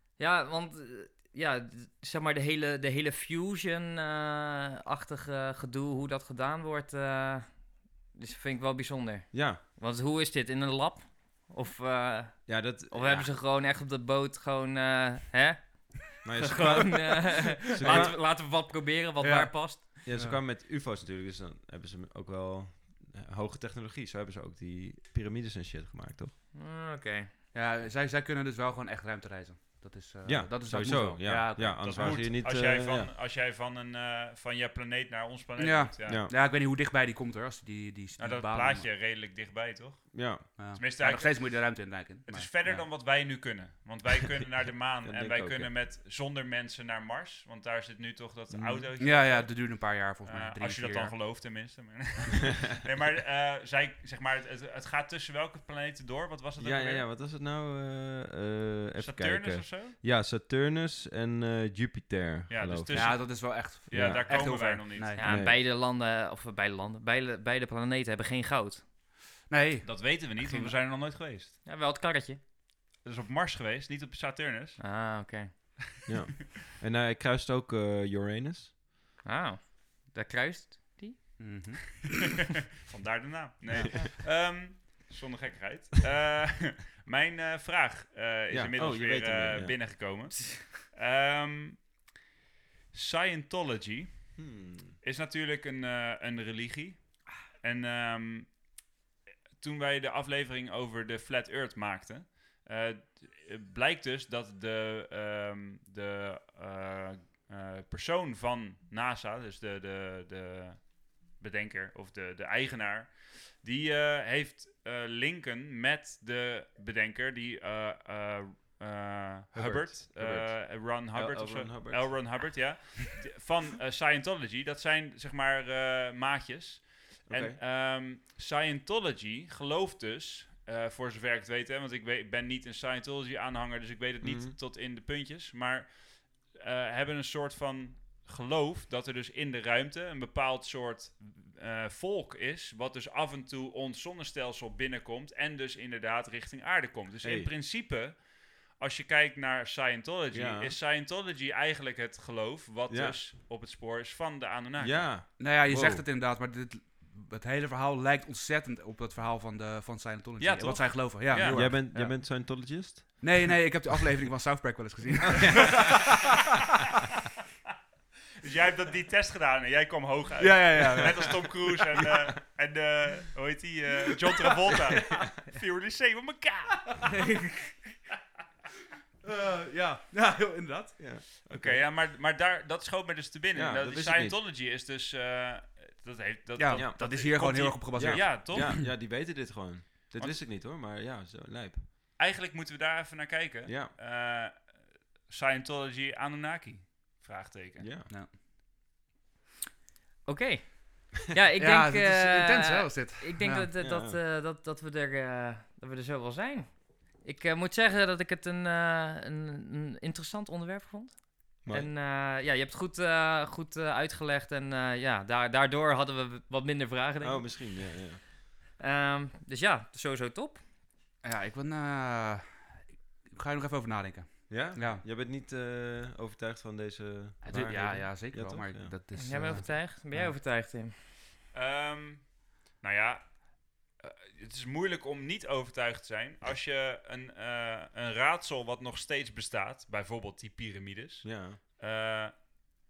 Ja, want eh, ja, d- zeg maar de hele, de hele fusion-achtige gedoe, hoe dat gedaan wordt, eh dus vind ik wel bijzonder. Ja, Want hoe is dit? In een lab? Of, eh, ja dat... of ja. hebben ze gewoon echt op de boot gewoon, eh, hè? Maar ja, ze kwamen, gewoon eh, ze laten, kwamen- we, laten we wat proberen wat Ja. waar past. ja, ze Ja. kwamen met ufo's natuurlijk, dus dan hebben ze ook wel eh, hoge technologie. Zo hebben ze ook die piramides en shit gemaakt, toch? Mm, Oké. ja zij, zij kunnen dus wel gewoon echt ruimte reizen. Dat is, eh, ja, dat is dat sowieso. moet wel. Ja, ja, dat- anders dat waren moet, ze hier niet... als jij, eh, van, ja. als jij van, een, eh, van je planeet naar ons planeet Ja. moet. Ja. Ja, Ja, ik weet niet hoe dichtbij die komt hoor. Als die, die, die, Nou, die dat baan- plaatje redelijk dichtbij, toch? ja. Ja. Tenminste, Ja, eigenlijk- nog steeds moet je de ruimte in duiken. Het maar- is verder ja. dan wat wij nu kunnen. Want wij kunnen naar de maan Dat en denk wij ik ook, kunnen ja. met zonder mensen naar Mars. Want daar zit nu toch dat Mm. autootje. Ja, ja, dat duurt een paar jaar volgens mij. Eh, Drie, als je dat vier dan jaar. gelooft tenminste. Maar- nee, maar, eh, zij, zeg maar het, het, het gaat tussen welke planeten door? Wat was het ook Ja, ja, alweer? ja, wat was het nou? Eh, eh, even Saturnus kijken. of zo? Ja, Saturnus en eh, Jupiter, Ja, dus geloof ik. tussen- Ja, dat is wel echt. Ja, Ja. daar echt komen heel wij ver. nog niet. Nee. Ja, Nee. beide landen, of eh, beide landen, beide, beide planeten hebben geen goud. Nee. Dat weten we niet, want we zijn er nog nooit geweest. Ja, wel het karretje. Dat is op Mars geweest, niet op Saturnus. Ah, oké. En hij kruist ook eh, Uranus. Ah, daar kruist. Mhm. Vandaar de naam. Nee. Ehm, zonder gekkigheid. Eh, mijn eh, vraag eh, is Ja, inmiddels oh, je weer weet hem weer, eh, ja. binnengekomen. Ehm, Scientology Hmm. is natuurlijk een, eh, een religie. En ehm, toen wij de aflevering over de Flat Earth maakten, eh, d- eh, blijkt dus dat de, ehm, de eh, eh, persoon van NASA, dus de, de, de bedenker of de, de eigenaar, die eh, heeft eh, linken met de bedenker die eh, eh, eh, Hubbard, Hubbard. eh, Ron Hubbard L. of zo. Ron Hubbard. L. Ron Hubbard, ja. Die- Van eh, Scientology. Dat zijn zeg maar eh, maatjes. Oké. En ehm, Scientology gelooft dus, eh, voor zover ik het weet, hè, want ik weet- ben niet een Scientology-aanhanger, dus ik weet het niet Mhm. tot in de puntjes, maar eh, hebben een soort van geloof dat er dus in de ruimte een bepaald soort eh, volk is, wat dus af en toe ons zonnestelsel binnenkomt en dus inderdaad richting aarde komt. Dus in Hey. principe, als je kijkt naar Scientology, Ja. is Scientology eigenlijk het geloof wat Ja. dus op het spoor is van de Anunnaki. Ja, Nou ja, je Wow. zegt het inderdaad, maar dit, het hele verhaal lijkt ontzettend op dat verhaal van, de, van Scientology. Ja, En toch? Wat zij geloven. Ja, Ja. heel jij erg. bent, Ja. jij bent Scientologist? Nee, nee, ik heb die aflevering van South Park wel eens gezien. Dus jij hebt dat, die test gedaan en jij kwam hoog uit. ja, ja, ja. Net als Tom Cruise en, eh, en eh, hoe heet die? eh, John Travolta. Fury the same op elkaar. Eh, ja. ja, heel inderdaad. Ja. Oké, ja, maar, maar daar, dat schoot me dus te binnen. Ja, dat dat die is het niet. Scientology is dus... eh, dat heeft, dat, Ja, dat, ja. dat is hier gewoon komt heel hier- erg op ja. gebaseerd. toch? Ja, ja, die weten dit gewoon. Dit Want- wist ik niet hoor, maar ja, zo lijp. Eigenlijk moeten we daar even naar kijken. Ja, Eh, Scientology Anunnaki? Vraagteken. ja. Oké. Ja, ik Ja, denk... dat is eh, intens, hè, als dit. Ik denk Ja. dat, dat, Ja. dat, eh, dat, dat, we er, eh, dat we er zo wel zijn. Ik eh, moet zeggen dat ik het een, eh, een, een interessant onderwerp vond. Mooi. En eh, ja, je hebt het goed, eh, goed eh, uitgelegd. En eh, ja, daar, daardoor hadden we wat minder vragen, denk ik. Oh, misschien, ja, ja. Ehm, dus ja, sowieso top. Ja, ik ben... eh, ik ga er nog even over nadenken. Ja? Ja, Jij bent niet eh, overtuigd van deze Het- ja, waarheden? ja zeker Ja, wel, toch? maar Ja. dat is... jij bent eh, overtuigd? Ben jij ja. overtuigd, Tim? Ehm, nou ja, eh, het is moeilijk om niet overtuigd te zijn als je een, eh, een raadsel wat nog steeds bestaat, bijvoorbeeld die piramides. Ja. eh,